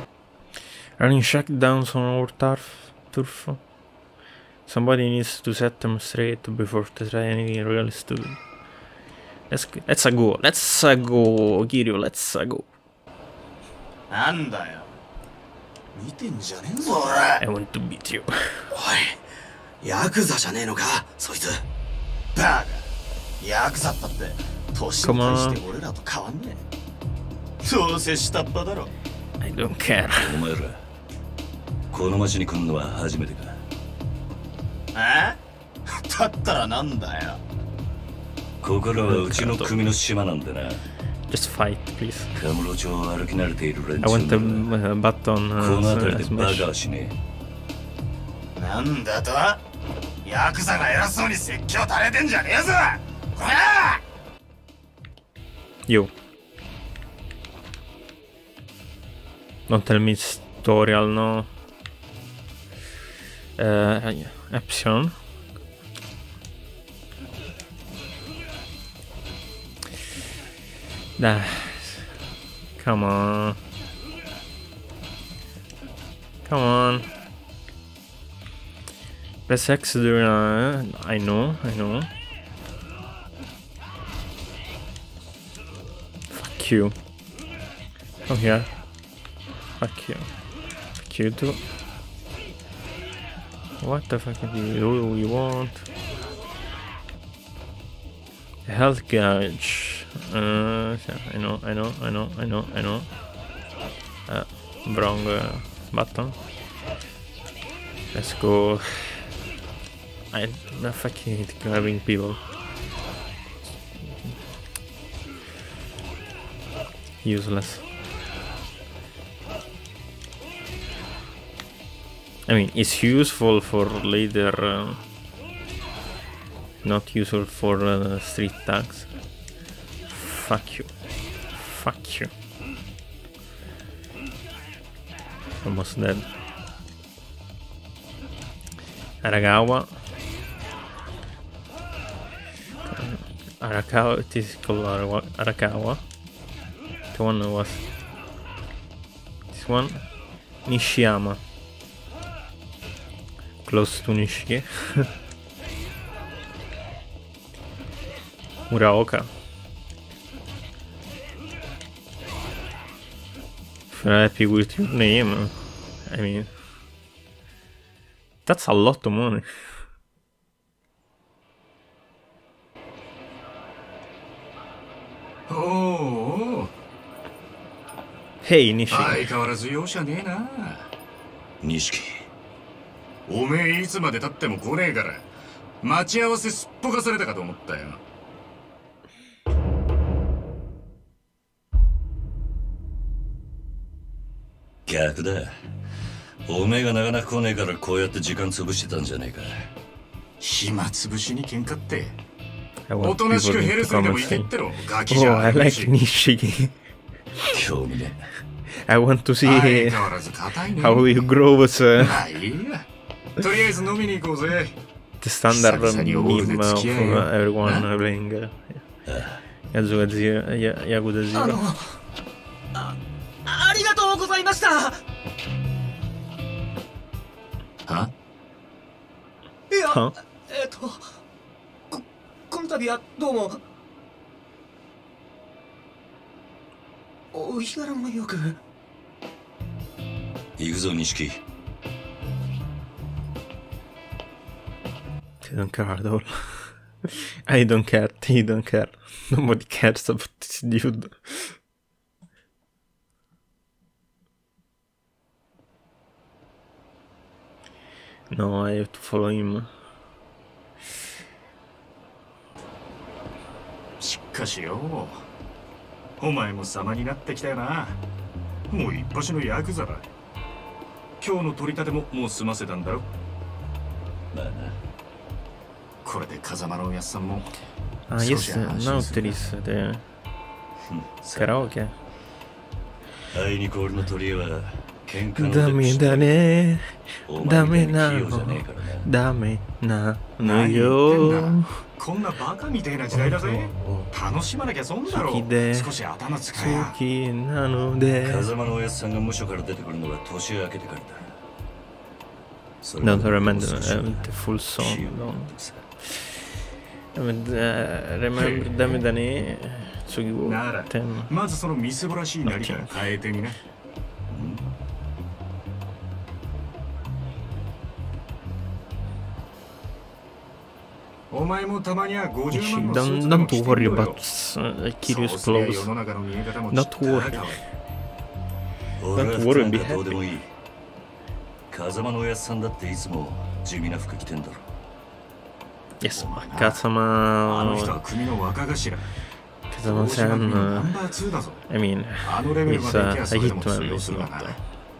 Running shakedowns on our turf. turf. Somebody needs to set them straight before trying anything really stupid. Let's, let's a go, let's a go, Kiryu, let's a go. なんだよ。見てんじゃねえぞ、俺。I want to beat you. おい、ヤクザじゃねえのか、そいつ。バカ。ヤクザったって、年に対して俺らと変わんねえ。どうせ下っ端だろ I don't care. お前らこの町に来んのは初めてか？え？だったらなんだよ。ここらはうちの組の島なんでな。Just fight, please. カムロ町を歩き慣れている連 I want 中 the uh, button この uh, 辺りでバ.カはしねなんだと？ヤクザが偉そうに説教垂れてんじゃねえぞ！こら You. Don't tell me it's no. Uh, Epsilon. Nah. Come on. Come on. Press X during. Uh, I know, I know. Fuck you. Come here. Fuck you. Fuck you too. What the fuck do you, do you want? Health gauge. Uh, yeah, I know, I know, I know, I know, I know. Uh, wrong uh, button. Let's go. I, I fucking hate grabbing people. Useless. I mean, it's useful for later, uh, not useful for uh, street tags. Fuck you. Fuck you. Almost dead. Aragawa. Arakawa, it is called Arakawa. The one was this one. Nishiyama close to Nishiki. Muraoka. Happy with your name. I mean, that's a lot of money. Oh. Hey, Nishiki. 相変わらず容赦ねえな。Nishiki. おめえいつまでたっても来ねえから待ち合わせすっぽかされたかと思ったよ。逆だ。おめえがなかなか来ねえからこうやって時間潰してたんじゃねえか。暇つぶしに喧嘩って。おとなしくヘルスにでも行けってろ。ガキじ Oh, ゃ I like. 興味ね I want to 相 see how uh, まあいいやとりあえず飲みに行こうぜ。Uh, uh, Zero, あ Zero. のあありがとうございました。は？いやは？えっとここの度はどうも。お日柄もよく。行くぞ錦 They don't care at all. I don't care, he don't care. Nobody cares about this dude. No, I have to follow him. しかしよお前も様になってきたよなもう一発のヤクザだ今日の取り立てももう済ませたんだろまあなこれで風間のやさんも。あ、いつ、なおテリスで。カラオケ。あい。だね。ダメなの。ダメなよ。こんなバカみたいな時代だぜ。楽しまなきゃ損だろ。少し頭。きなので。風んから出てくるのてからだ。Don't. Remember だね。次を。なら、まずそのみすぼらしい何か変えてみな。お前もたまには50万のスーツでも着てるよ。Curious clothes. Not worry. Not worry. Be happy. 風間のおやっさんだっていつも地味な服着てんだろ。イエス、赤様。あの人は国の若頭。風間さんの、I mean, he's a hitman, he's not.